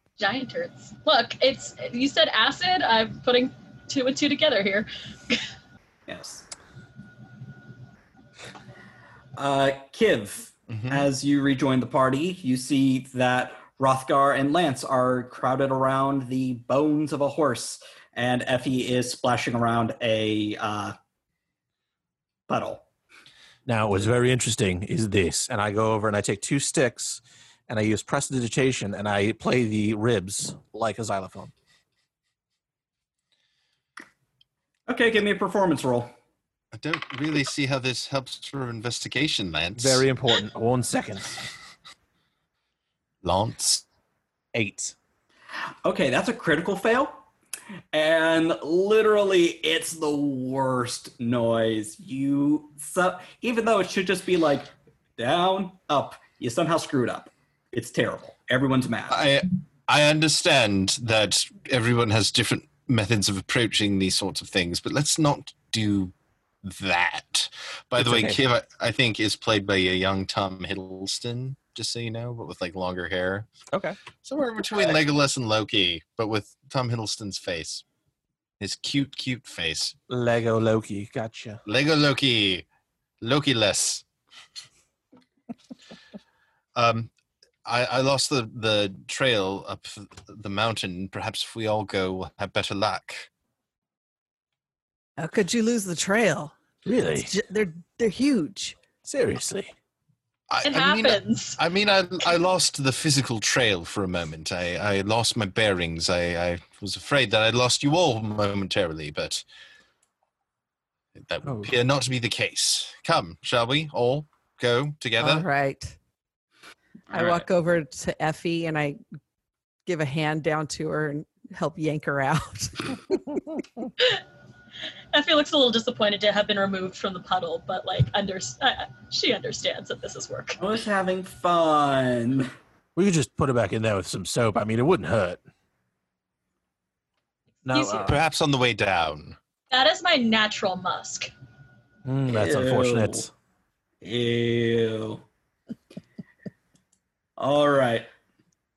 Giant turds. Look, it's you said acid. I'm putting two and two together here. Yes. Uh, Kiv, Mhm. Uh, as you rejoin the party, you see that Hrothgar and Lance are crowded around the bones of a horse, and Effie is splashing around a uh, puddle. Now, what's very interesting is this, and I go over and I take two sticks, and I use prestidigitation, and I play the ribs like a xylophone. Okay, give me a performance roll. I don't really see how this helps for investigation, Lance. Very important. One second. Lance. Eight. Okay, that's a critical fail. And literally, it's the worst noise. You, so, even though it should just be like down, up, you somehow screwed up. It's terrible. Everyone's mad. I I understand that everyone has different methods of approaching these sorts of things, but let's not do that. By the It's way, okay. Kiv, I, I think, is played by a young Tom Hiddleston, just so you know, but with like longer hair. Okay. Somewhere between Legolas and Loki, but with Tom Hiddleston's face. His cute, cute face. Lego Loki. Gotcha. Lego Loki, Loki less. um, I, I lost the the trail up the mountain. Perhaps if we all go, we'll have better luck. How Oh, could you lose the trail? Really? It's ju- they're they're huge. Seriously? I, It I mean, happens. I mean, I I lost the physical trail for a moment. I, I lost my bearings. I, I was afraid that I lost you all momentarily, but that would Oh. appear not to be the case. Come, shall we all go together? All right. I All walk over to Effie and I give a hand down to her and help yank her out. Effie looks a little disappointed to have been removed from the puddle, but like under uh, she understands that this is work. I was having fun. We could just put it back in there with some soap. I mean, it wouldn't hurt. No. Easier. uh, Perhaps on the way down. That is my natural musk. mm, that's unfortunate. Ew. All right.